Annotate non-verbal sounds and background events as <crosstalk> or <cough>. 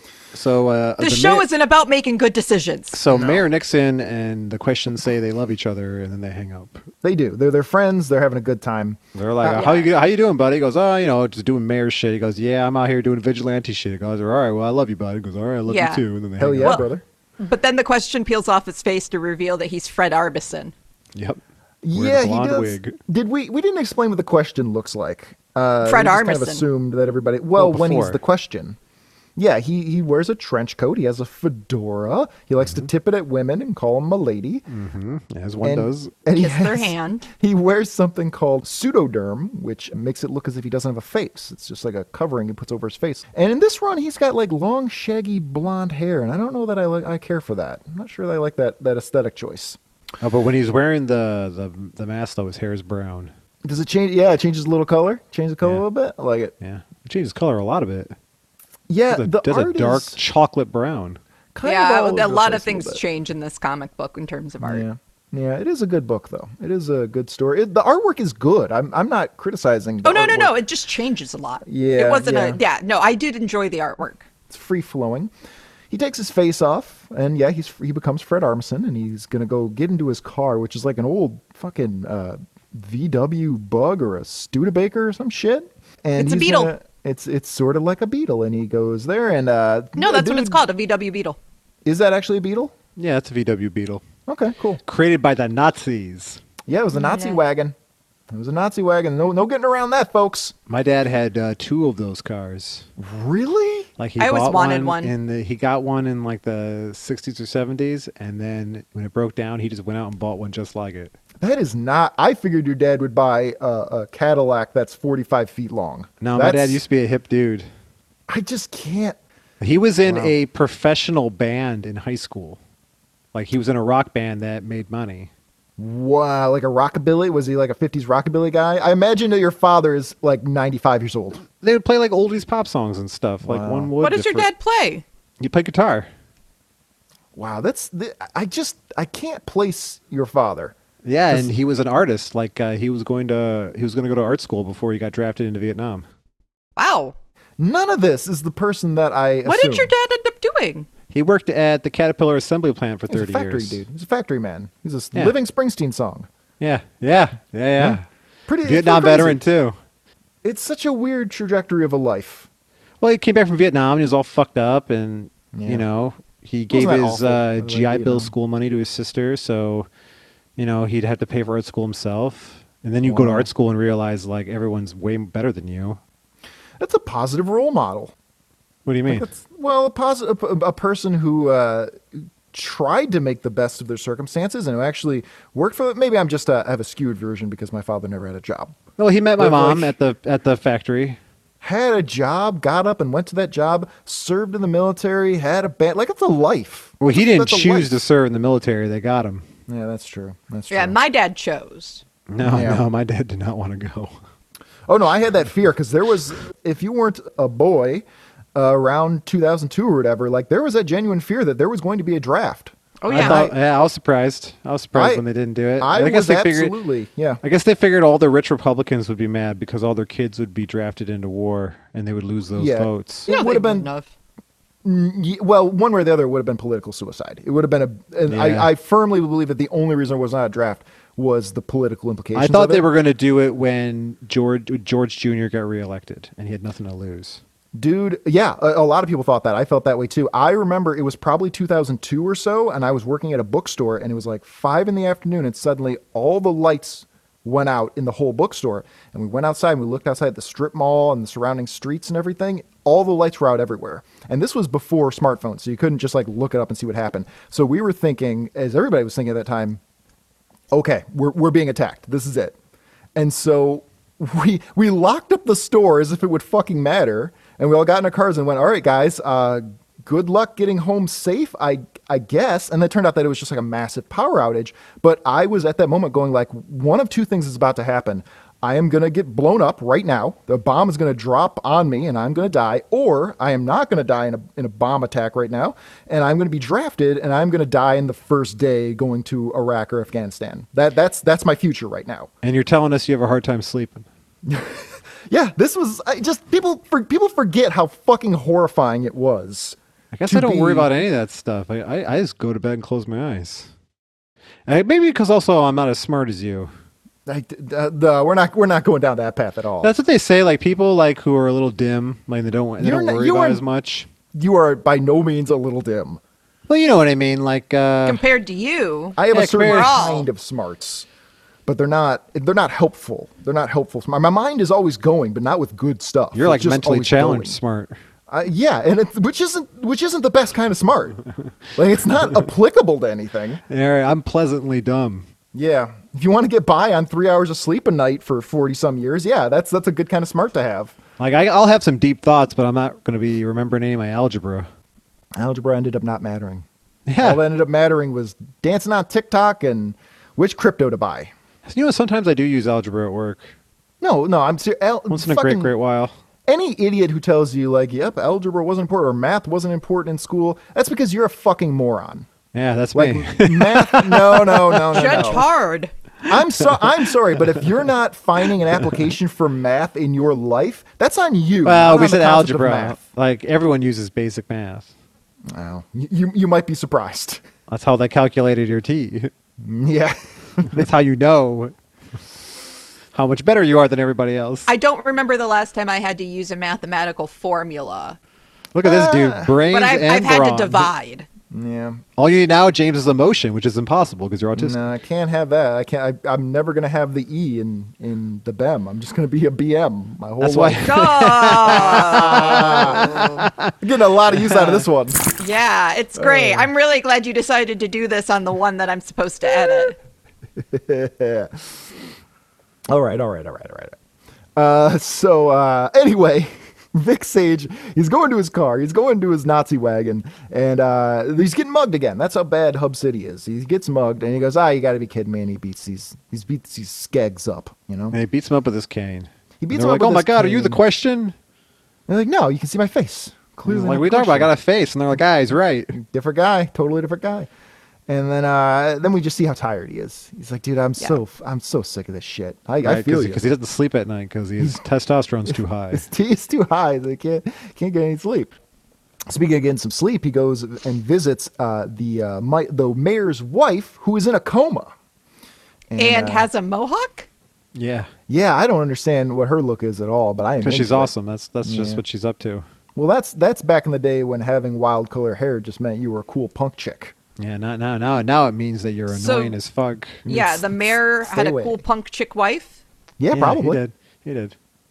So uh, this the show ma- isn't about making good decisions. So Mayor Nixon and the questions say they love each other, and then they hang up. They do. They're their friends. They're having a good time. They're like, Uh, "How yeah. you how you doing, buddy?" He goes, "Oh, you know, just doing mayor shit." He goes, "Yeah, I'm out here doing vigilante shit." He goes, "All right, well, I love you, buddy." He goes, "All right, I love Yeah. you too." And then they Hell hang yeah, up. Well- brother. But then the question peels off his face to reveal that he's Fred Arbison. Yep. Wearing a Yeah, he blonde does. wig. Did we? We didn't explain what the question looks like. Uh, Fred we just kind of Armisen. assumed that everybody. Well, Well, when he's before. the question. Yeah, he, he wears a trench coat. He has a fedora. He likes to tip it at women and call them milady. Mm-hmm. As Mm-hmm. Mm, one and, does. and he Kiss their has- hand. He wears something called pseudoderm, which makes it look as if he doesn't have a face. It's just like a covering he puts over his face. And in this run, he's got like long, shaggy blonde hair, and I don't know that I like I care for that. I'm not sure that I like that that aesthetic choice. Oh, but when he's wearing the the the mask, though, his hair is brown. Does it change? Yeah, it changes a little color. Changes the color Yeah. a little bit. I like it. Yeah, it changes color a lot of it. Yeah, There's a, the there's a art dark is chocolate brown. kind yeah, of all a over the lot of place a little things bit. change in this comic book in terms of art. Yeah, yeah, it is a good book though. It is a good story. It, the artwork is good. I'm I'm not criticizing. The Oh no, no, no! artwork. It just changes a lot. Yeah, it wasn't yeah. a yeah. No, I did enjoy the artwork. It's free flowing. He takes his face off, and yeah, he's he becomes Fred Armisen, and he's gonna go get into his car, which is like an old fucking uh, VW Bug or a Studebaker or some shit. And It's a he's Beetle. gonna- it's it's sort of like a Beetle, and he goes there, and uh, No, that's what it's dude, called, a VW Beetle. Is that actually a Beetle? Yeah, it's a VW Beetle Okay, cool. created by the Nazis. Yeah, it was a Nazi Yeah. wagon. It was a Nazi wagon. No, no getting around that, folks. My dad had uh, two of those cars. Really? Like he I always bought wanted one. and he got one in like the 60s or 70s, and then when it broke down, he just went out and bought one just like it. That is not. I figured your dad would buy a, a Cadillac that's 45 feet long. No, my That's- dad used to be a hip dude. I just can't. He was in Wow. a professional band in high school. Like he was in a rock band that made money. Wow, like a rockabilly? Was he like a 50s rockabilly guy? I imagine that your father is like 95 years old. They would play like oldies pop songs and stuff. Like Wow. one would. What does your different- dad play? He played guitar. Wow, that's. th- I just. I can't place your father. Yeah, and Does- he was an artist. Like uh, he was going to he was going to go to art school before he got drafted into Vietnam. Wow, None of this is the person that I. what did your assumed. dad end up doing? He worked at the Caterpillar assembly plant for He's a 30 factory years. dude. He's a factory man. He's a s- Yeah. living Springsteen song. Yeah. Yeah. Yeah, yeah. Pretty it's Vietnam pretty crazy. veteran too. It's such a weird trajectory of a life. Well, he came back from Vietnam and he was all fucked up, and Yeah. you know he gave that his awful, uh, by the way, GI Bill Vietnam? school money to his sister, so you know he'd have to pay for art school himself. And then you go to Wow. art school and realize like everyone's way better than you. That's a positive role model. What do you mean? That's, well, a positive, a, a person who uh, tried to make the best of their circumstances and who actually worked for. Maybe I'm just uh, have a skewed version because my father never had a job. Well, he met my Like- mom at the at the factory. Had a job, got up and went to that job, served in the military, had a band. Like it's a life. Well, he didn't That's a choose life. to serve in the military; they got him. Yeah, that's true. That's true. Yeah, my dad chose. No, Yeah. no, my dad did not want to go. Oh no, I had that fear because there was if you weren't a boy uh, around 2002 or whatever, like there was that genuine fear that there was going to be a draft. Oh I yeah, thought, yeah, I was surprised. I was surprised I- when they didn't do it. I, guess was they figured. absolutely yeah. I guess they figured all the rich Republicans would be mad because all their kids would be drafted into war and they would lose those Yeah. votes. it No, they would have been- wouldn't have. Mm, ye- Well, one way or the other, it would have been political suicide. It would have been a. And Yeah. I, I firmly believe that the only reason it was not a draft was the political implications. I thought of it. they were going to do it when George George Jr. got reelected and he had nothing to lose. Dude, yeah, a, a lot of people thought that. I felt that way too. I remember it was probably 2002 or so, and I was working at a bookstore, and it was like five in the afternoon, and suddenly all the lights went out in the whole bookstore. And we went outside and we looked outside the strip mall and the surrounding streets and everything. All the lights were out everywhere. And this was before smartphones, so you couldn't just like look it up and see what happened. So we were thinking, as everybody was thinking at that time, okay, we're, we're being attacked. This is it. And so <laughs> we, we locked up the store as if it would fucking matter. And we all got in our cars and went, all right, guys, uh, good luck getting home safe, I, I guess. And it turned out that it was just like a massive power outage. But I was at that moment going like, one of two things is about to happen. I am going to get blown up right now. The bomb is going to drop on me and I'm going to die, or I am not going to die in a, in a bomb attack right now. And I'm going to be drafted and I'm going to die in the first day going to Iraq or Afghanistan. That, that's, that's my future right now. And you're telling us you have a hard time sleeping. Yeah, this was I just people, for, people forget how fucking horrifying it was. I guess to I don't worry be- about any of that stuff. I, I, I just go to bed and close my eyes. And maybe because also I'm not as smart as you. Like, th- th- the- we're not we're not going down that path at all. That's what they say. Like people like who are a little dim, like they don't they You're don't not- worry you about are- as much. you are by no means a little dim. Well, you know what I mean. Like uh, Compared to you, I have Yeah, a certain compared- kind of smarts, but they're not they're not helpful. They're not helpful. My, my mind is always going, but not with good stuff. you're It's like just mentally always challenged, going. smart. Uh, yeah, and it's, which isn't which isn't the best kind <laughs> of smart. like it's not applicable to anything. Yeah, I'm pleasantly dumb. Yeah, if you want to get by on three hours of sleep a night for forty some years, yeah, that's that's a good kind of smart to have. Like I, I'll have some deep thoughts, but I'm not going to be remembering any of my algebra. Algebra ended up not mattering. Yeah. All that ended up mattering was dancing on TikTok and which crypto to buy. You know, sometimes I do use algebra at work. No, no, I'm serious. Once in a great, great while. any idiot who tells you like, "Yep, algebra wasn't important or math wasn't important in school," that's because you're a fucking moron. Yeah, that's Like <laughs> me. <laughs> math? No, no, no, no. judge no. hard. I'm so I'm sorry, but if you're not finding an application for math in your life, that's on you. not Well, on we the said concept of algebra. math. Like everyone uses basic math. Oh, you you might be surprised. <laughs> That's how they calculated your t. <laughs> Yeah. That's how you <laughs> know how much better you are than everybody else. I don't remember the last time I had to use a mathematical formula, Look at this Ah. dude, brains but I've, and I've had to brawn. divide. <laughs> Yeah. All you need now, James, is emotion, which is impossible because you're autistic. No, I can't have that. I can't. I, I'm never gonna have the E in in the BEM. I'm just gonna be a BM my whole That's why. life. Oh, <laughs> Getting a lot of use out of <laughs> this one. yeah, Uh. it's great. I'm really glad you decided to do this on the one that I'm supposed to edit. All right, all right, all right, all right. Uh, so uh, anyway, <laughs> Vic Sage, he's going to his car. He's going to his Nazi wagon, and uh, he's getting mugged again. That's how bad Hub City is. He gets mugged, and he goes, "Ah, you got to be kidding me!" And he beats these, he beats these skegs up. You know, And he beats him up with his cane. He beats And they're him like, up with "Oh my his god, are you the cane." question?" they're like, "No, you can see my face." Clearly, like no we talk about, I question." got a face, and they're like, "Ah, he's right." different guy, totally different guy. And then, uh, then we just see how tired he is. He's like, "Dude, I'm Yeah. so, I'm so sick of this shit. I, I Right, feel you." because he doesn't sleep at night because <laughs> his testosterone's too high. It's too, it's too high. They can't can't get any sleep. Speaking of getting some sleep, he goes and visits uh, the uh, my, the mayor's wife, who is in a coma. And uh, has a mohawk? Yeah, <laughs> yeah, I don't understand what her look is at all, but I am because she's into it. awesome. That's that's just Yeah. what she's up to. Well, that's that's back in the day when having wild color hair just meant you were a cool punk chick. Yeah, now now now now it means that you're So- annoying as fuck. Yeah, the mayor stay had a away. cool punk chick wife. Yeah, probably. He did. He did.